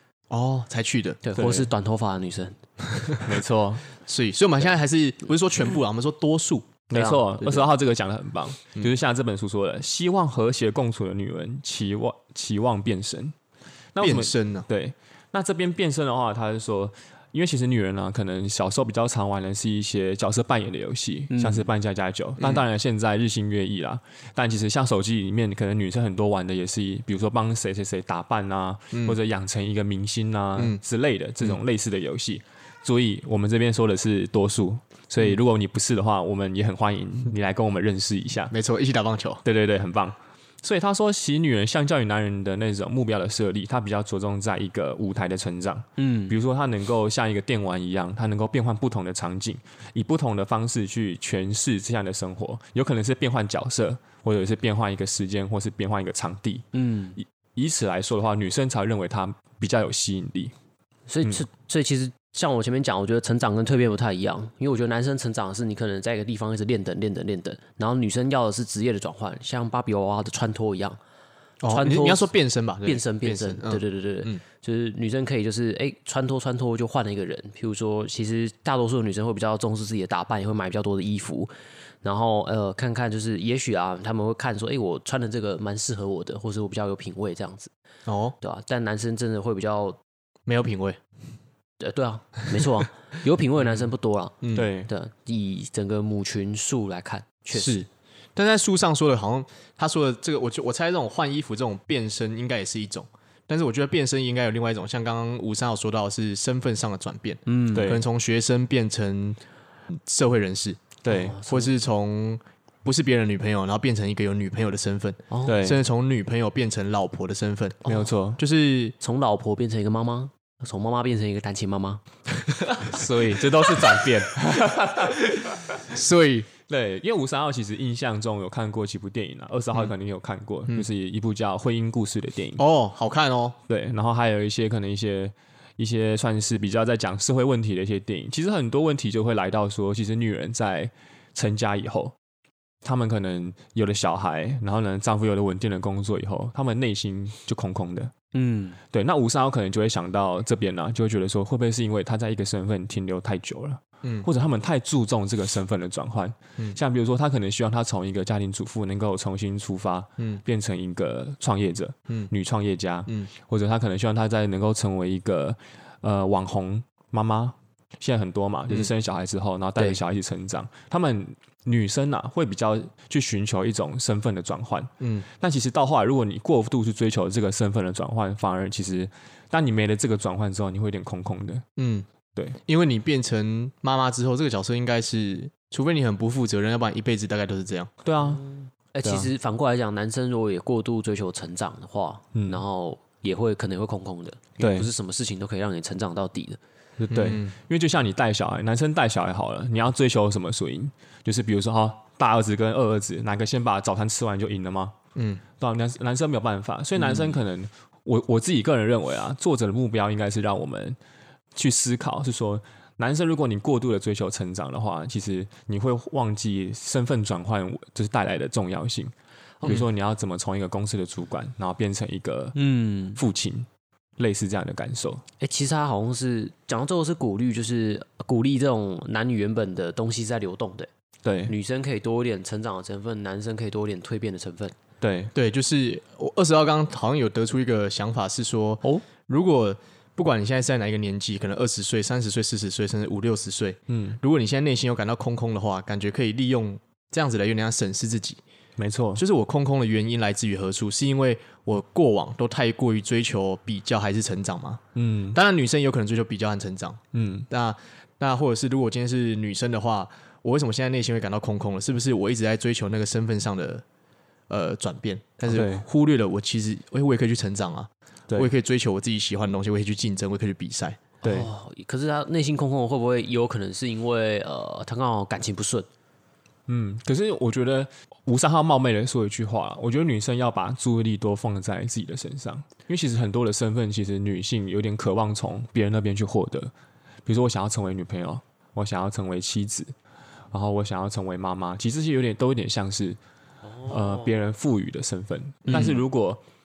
哦才去的，对，对或者是短头发的女生。啊没错，所以所以我们现在还是不是说全部啊，我们说多数，没错。对嗯二啊十号这个讲的很棒，就是像这本书说的，希望和谐共处的女人，期望期望变身。那我变们身啊呢，对，那这边变身的话，他是说，因为其实女人呢、啊可能小时候比较常玩的是一些角色扮演的游戏，像是扮家家酒。那、当然现在日新月异啦，但其实像手机里面，可能女生很多玩的也是，比如说帮谁谁谁打扮啊，或者养成一个明星啊、之类的这种类似的游戏。注意，我们这边说的是多数，所以如果你不是的话，我们也很欢迎你来跟我们认识一下。没错，一起打棒球，对对对，很棒。所以他说，其实女人相较于男人的那种目标的设立，她比较着重在一个舞台的成长。嗯，比如说她能够像一个电玩一样，她能够变换不同的场景，以不同的方式去诠释这样的生活，有可能是变换角色，或者是变换一个时间，或是变换一个场地。嗯，以此来说的话，女生才认为她比较有吸引力。所以这所以其实像我前面讲，我觉得成长跟蜕变不太一样，因为我觉得男生成长是你可能在一个地方一直练等练等练等，然后女生要的是职业的转换，像芭比娃娃的穿脱一样，哦，穿你脱你要说变身吧，对变身变身，对嗯对对对，对嗯就是女生可以就是哎、穿脱穿脱就换了一个人，譬如说其实大多数的女生会比较重视自己的打扮，也会买比较多的衣服，然后呃，看看就是也许啊，他们会看说，哎、我穿的这个蛮适合我的，或者我比较有品味这样子，哦，对吧、但男生真的会比较，没有品味，呃，对啊，没错啊，有品味的男生不多啦。嗯，对，对，以整个母群数来看，确实是。但在书上说的，好像他说的这个，我就我猜这种换衣服这种变身应该也是一种，但是我觉得变身应该有另外一种，像刚刚吴三有说到的是身份上的转变，嗯，对可能从学生变成社会人士，对，或是从不是别人的女朋友，然后变成一个有女朋友的身份，哦对甚至从女朋友变成老婆的身份，哦没有错。就是从老婆变成一个妈妈，从妈妈变成一个单亲妈妈， 所以这都是转变。 所以对，因为五十号其实印象中有看过几部电影啊，二十号肯定有看过，就是一部叫《婚姻故事》的电影。哦，好看哦，对，然后还有一些可能一些一些算是比较在讲社会问题的一些电影。其实很多问题就会来到说，其实女人在成家以后，她们可能有了小孩，然后呢，丈夫有了稳定的工作以后，她们内心就空空的。嗯，对，那吴三可能就会想到这边呢、就会觉得说，会不会是因为她在一个身份停留太久了？嗯或者他们太注重这个身份的转换，嗯像比如说，她可能希望她从一个家庭主妇能够重新出发，嗯变成一个创业者，嗯女创业家，嗯或者她可能希望她在能够成为一个呃网红妈妈。现在很多嘛，就是嗯生小孩之后，然后带着对小孩一起成长。她们女生啊，会比较去寻求一种身份的转换。嗯，但其实到后来，如果你过度去追求这个身份的转换，反而其实当你没了这个转换之后，你会有点空空的。嗯，对，因为你变成妈妈之后，这个角色应该是，除非你很不负责任，要不然一辈子大概都是这样。对啊，哎、对其啊实反过来讲，男生如果也过度追求成长的话，嗯然后也会可能会空空的，因为对不是什么事情都可以让你成长到底的，对对，嗯因为就像你带小孩，男生带小孩好了，你要追求什么输赢？就是比如说哈、哦大儿子跟二儿子哪个先把早餐吃完就赢了吗？嗯，对啊、男男生没有办法，所以男生可能、我我自己个人认为啊，作者的目标应该是让我们去思考，是说男生如果你过度的追求成长的话，其实你会忘记身份转换就是带来的重要性。比如说你要怎么从一个公司的主管，然后变成一个嗯，父亲，类似这样的感受。哎、其实他好像是讲到最后是鼓励，就是鼓励这种男女原本的东西是在流动的，对女生可以多一点成长的成分，男生可以多一点蜕变的成分。对对，就是我二十号刚刚好像有得出一个想法是说，哦，如果不管你现在是在哪一个年纪，可能二十岁、三十岁、四十岁，甚至五六十岁，嗯，如果你现在内心有感到空空的话，感觉可以利用这样子来有点像审视自己，没错，就是我空空的原因来自于何处？是因为我过往都太过于追求比较还是成长吗？嗯当然，女生有可能追求比较和成长。嗯，那那或者是如果今天是女生的话，我为什么现在内心会感到空空了？是不是我一直在追求那个身份上的呃转变，但哦对是忽略了我其实我我也可以去成长啊，对我也可以追求我自己喜欢的东西，我也可以去竞争，我也可以去比赛。对，哦，可是他内心空空，会不会也有可能是因为呃，他刚好感情不顺？嗯，可是我觉得吴三号冒昧的说一句话啦，我觉啊得女生要把注意力多放在自己的身上，因为其实很多的身份，其实女性有点渴望从别人那边去获得，比如说我想要成为女朋友，我想要成为妻子，然后我想要成为妈妈，其实是有点都有点像是呃别人赋予的身份，但是如果、